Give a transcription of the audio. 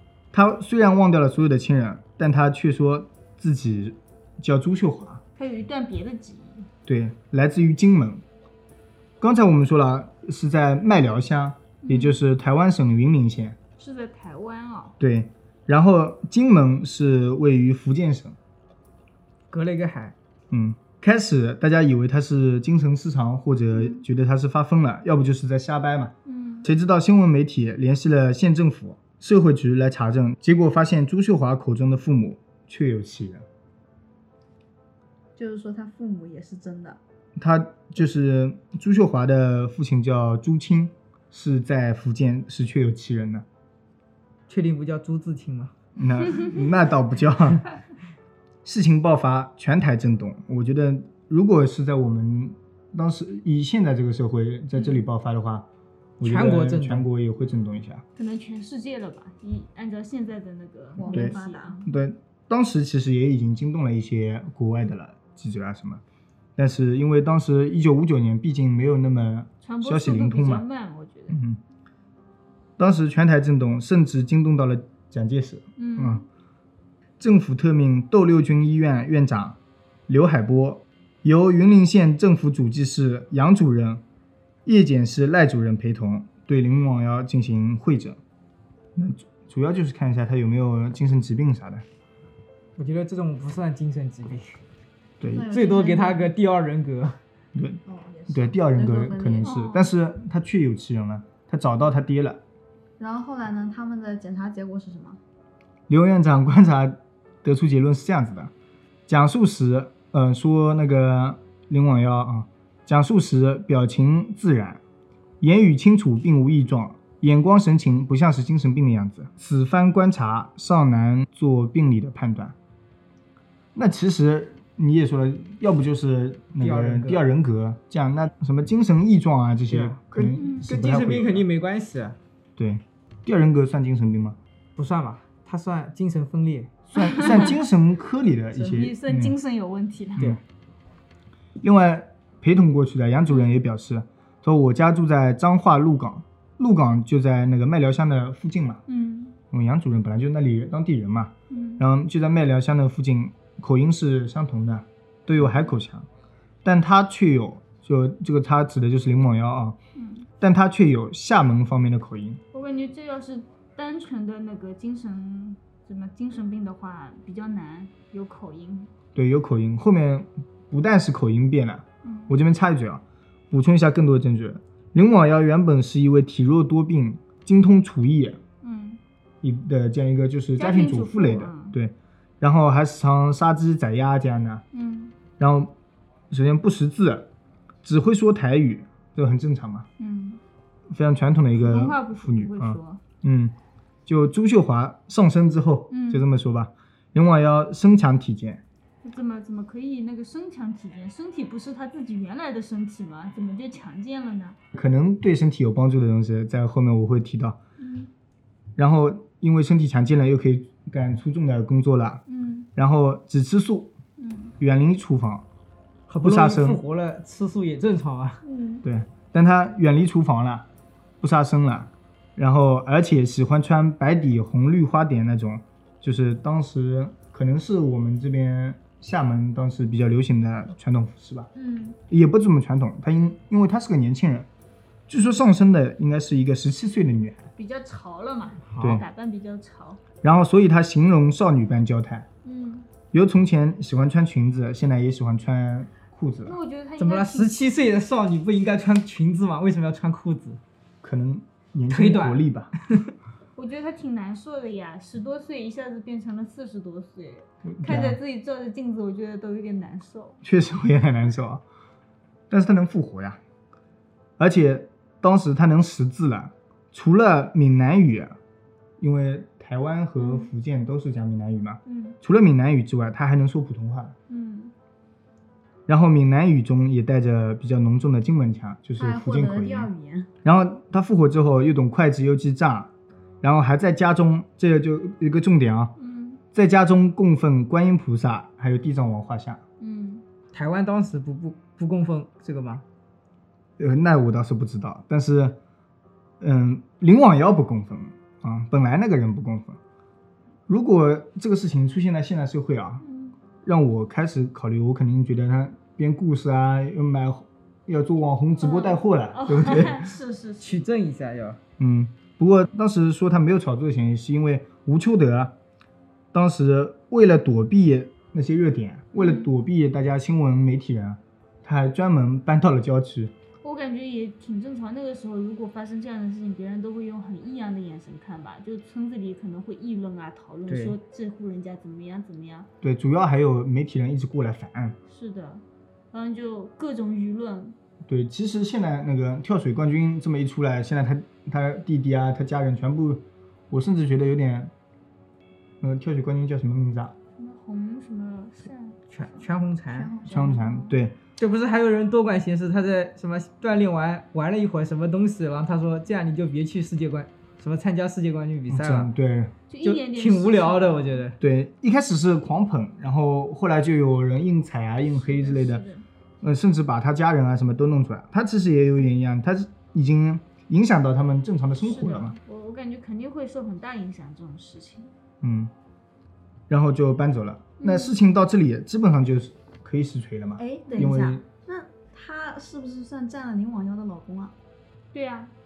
她虽然忘掉了所有的亲人，但她却说自己叫朱秀华。他有一段别的记忆。对，来自于金门。刚才我们说了是在麦寮乡，也就是台湾省云林县。是在台湾哦，对，然后金门是位于福建省。隔了一个海，嗯，开始大家以为他是精神失常，或者觉得他是发疯了，要不就是在瞎掰嘛。嗯，谁知道新闻媒体联系了县政府、社会局来查证，结果发现朱秀华口中的父母确有其人，就是说他父母也是真的，他就是朱秀华的父亲叫朱清，是在福建是确有其人的。确定不叫朱自清吗？ 那那倒不叫。事情爆发，全台震动。我觉得，如果是在我们当时以现在这个社会在这里爆发的话，我觉得嗯全国震动全国也会震动一下。可能全世界了吧？一按照现在的那个网对络联发系达啊，，对，当时其实也已经惊动了一些国外的了记者啊什么，但是因为当时一九五九年，毕竟没有那么传播消息速灵度通比较嘛，慢，我觉得。嗯，当时全台震动，甚至惊动到了蒋介石。嗯嗯，，政府特命斗六军医院院长刘海波，由云林县政府主计室杨主任、夜检师赖主任陪同，对林网妖进行会诊。那主主要就是看一下他有没有精神疾病啥的。我觉得这种不算精神疾病，对嗯那有最多精给神他病个第二人格。对哦，也是对，第二人格人格分裂可能是哦，但是他确有其人了，他找到他爹了。然后后来呢，他们的检查结果是什么？刘院长观察得出结论是这样子的：讲述时，嗯、说那个林广幺啊，讲述时表情自然，言语清楚并无异状，眼光神情不像是精神病的样子。此番观察尚难做病理的判断。那其实你也说了，要不就是那第二个人格第二人格这样，那什么精神异状啊这对些啊，可能跟是跟不太精会神病有肯定的没关系，对。第二人格算精神病吗？不算吧？他算精神分裂。 算算精神科里的一些，你算嗯精神有问题了。对，另外，陪同过去的杨主任也表示，说我家住在彰化鹿港，鹿港就在那个麦寮乡的附近嘛。嗯因为杨主任本来就那里当地人嘛，嗯然后就在麦寮乡的附近，口音是相同的，都有海口腔，但他却有，就这个他指的就是林某幺啊，嗯，但他却有厦门方面的口音。我感觉这要是单纯的那个精神什么精神病的话，比较难有口音。对，有口音。后面不但是口音变了，嗯我这边插一句啊，补充一下更多的证据。林广尧原本是一位体弱多病、精通厨艺嗯一的这样一个就是家家庭庭主主妇妇类的嗯，对，然后还时常杀鸡宰鸭这样的，嗯然后首先不识字，只会说台语，这很正常嘛，嗯，非常传统的一个文化不是妇女不会啊。说。嗯，就朱秀华上身之后，嗯就这么说吧。林广尧身强体健，怎么怎么可以那个身强体健？身体不是他自己原来的身体吗？怎么就强健了呢？可能对身体有帮助的东西，在后面我会提到。嗯然后因为身体强健了，又可以干粗重的工作了。嗯然后只吃素，嗯远离厨房，好不不容杀易生复活了，吃素也正常啊。嗯对，但他远离厨房了，不杀生了，然后而且喜欢穿白底红绿花点那种，就是当时可能是我们这边厦门当时比较流行的传统服饰吧，嗯也不怎么传统。他因因为他是个年轻人，据说上身的应该是一个十七岁的女孩，比较潮了嘛，对打扮比较潮。然后所以他形容少女般娇态，嗯，由从前喜欢穿裙子，现在也喜欢穿裤子那了，我觉得他应怎么该了？挺十七岁的少女不应该穿裙子吗？为什么要穿裤子？可能年腿轻短活力 吧。我觉得他挺难受的呀，十多岁一下子变成了四十多岁，对看啊着自己照着镜子，我觉得都有点难受。确实我也很难受啊，但是他能复活呀，而且当时他能识字了，除了闽南语，因为台湾和福建都是讲闽南语嘛，嗯除了闽南语之外，他还能说普通话，嗯，然后闽南语中也带着比较浓重的金门腔，就是他还福哎获建得口了第音。二语言。然后他复活之后又懂会计又记账，然后还在家中，这个就一个重点啊，嗯在家中供奉观音菩萨，还有地藏王画像。嗯台湾当时不不不供奉这个吗？呃，那我倒是不知道，但是，嗯，林网瑶不供奉啊，本来那个人不供奉。如果这个事情出现在现代社会啊，嗯让我开始考虑，我肯定觉得他编故事啊，要买，要做网红直播带货了，哦 对不对？是是是，取证一下要。嗯，不过当时说他没有炒作的嫌疑，是因为吴秋德啊当时为了躲避那些热点，为了嗯躲避大家新闻媒体人啊，他还专门搬到了郊区。我感觉也挺正常。那个时候如果发生这样的事情，别人都会用很异样的眼神看吧，就村子里可能会议论啊、讨论，对说这户人家怎么样怎么样。对，主要还有媒体人一直过来烦。是的，然后就各种舆论。对，其实现在那个跳水冠军这么一出来，现在他他弟弟啊，他家人全部，我甚至觉得有点，呃，跳水冠军叫什么名字啊？什么红什么善全全红婵，全红婵。对，这不是还有人多管闲事？他在什么锻炼完玩了一会儿什么东西，然后他说这样你就别去世界冠什么参加世界冠军比赛哦这样了，对就一就点点挺无聊的，我得觉得。对，一开始是狂捧，然后后来就有人硬踩啊、硬黑之类的，呃，甚至把他家人啊什么都弄出来。他其实也有点一样，他是已经影响到他们正常的生是活了的嘛。，我我感觉肯定会受很大影响这种事情。嗯，然后就搬走了。那嗯事情到这里基本上就是可以实锤了嘛。哎，等因一为下，那他是不是算占了林网幺的老公啊？对啊，